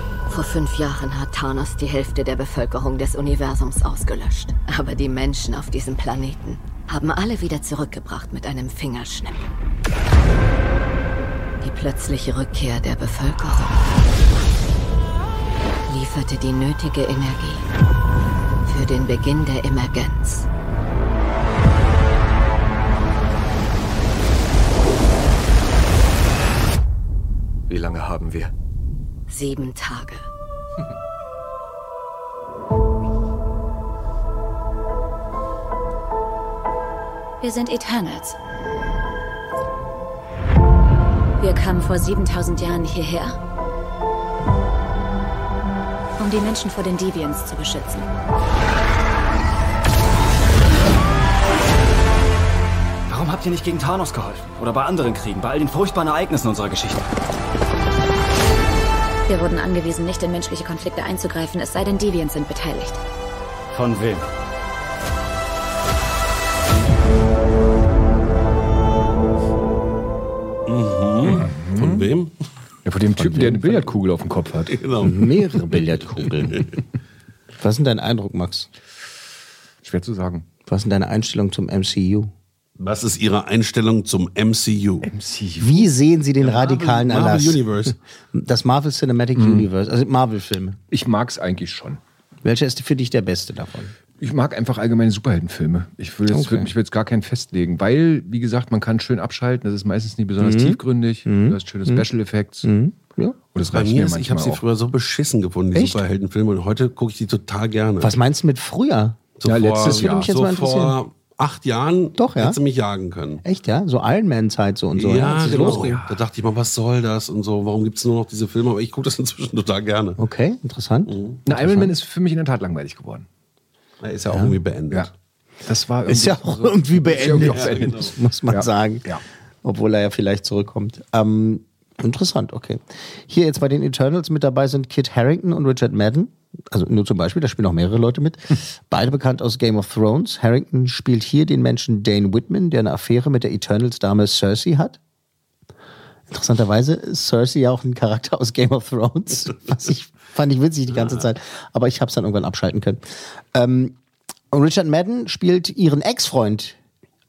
Vor fünf Jahren hat Thanos die Hälfte der Bevölkerung des Universums ausgelöscht. Aber die Menschen auf diesem Planeten haben alle wieder zurückgebracht mit einem Fingerschnipp. Die plötzliche Rückkehr der Bevölkerung lieferte die nötige Energie für den Beginn der Emergenz. Wie lange haben wir? Sieben Tage. Wir sind Eternals. Wir kamen vor 7000 Jahren hierher, um die Menschen vor den Deviants zu beschützen. Warum habt ihr nicht gegen Thanos geholfen? Oder bei anderen Kriegen, bei all den furchtbaren Ereignissen unserer Geschichte? Wir wurden angewiesen, nicht in menschliche Konflikte einzugreifen, es sei denn, Deviants sind beteiligt. Von wem? Hm? Von wem? Ja, von dem Typen, der eine Billardkugel auf dem Kopf hat. Mhm. Genau. Mehrere Billardkugeln. Was ist denn dein Eindruck, Max? Schwer zu sagen. Was ist denn deine Einstellung zum MCU? Was ist Ihre Einstellung zum MCU? Wie sehen Sie den radikalen Marvel Erlass? Universe. Mhm. Das Marvel Cinematic Universe, also Marvel-Filme. Ich mag es eigentlich schon. Welcher ist für dich der beste davon? Ich mag einfach allgemeine Superheldenfilme. Ich will jetzt, Okay. ich will jetzt gar keinen festlegen, weil, wie gesagt, man kann schön abschalten. Das ist meistens nicht besonders Mhm. tiefgründig. Mhm. Du hast schöne Mhm. Special Effects. Ja. Und das Bei reicht mir mir ist, manchmal ich habe sie auch. früher so beschissen gefunden, die Superheldenfilme, und heute gucke ich die total gerne. Was meinst du mit früher? So Ja, vor, Jahr. letztes Das würde mich jetzt so mal interessieren. vor acht Jahren Doch, ja? hätte sie mich jagen können. Echt, ja? So Iron Man-Zeit so und so. ja, Als es genau. losging. Da dachte ich mal, was soll das und so, warum gibt es nur noch diese Filme? Aber ich gucke das inzwischen total gerne. Okay, Oh. interessant. Na, Iron Man ist für mich in der Tat langweilig geworden. Er ist ja auch irgendwie beendet. Das war Ist ja irgendwie auch so- irgendwie Ist ja Also, irgendwie beendet, auch beendet. muss man Ja. sagen. Ja. Obwohl er ja vielleicht zurückkommt. Ähm, interessant, okay. Hier jetzt bei den Eternals mit dabei sind Kit Harrington und Richard Madden. Also nur zum Beispiel, da spielen auch mehrere Leute mit. Beide bekannt aus Game of Thrones. Harrington spielt hier den Menschen Dane Whitman, der eine Affäre mit der Eternals-Dame Cersei hat. Interessanterweise ist Cersei ja auch ein Charakter aus Game of Thrones. Was ich fand ich witzig die ganze Zeit. Aber ich habe es dann irgendwann abschalten können. Ähm, und Richard Madden spielt ihren Ex-Freund.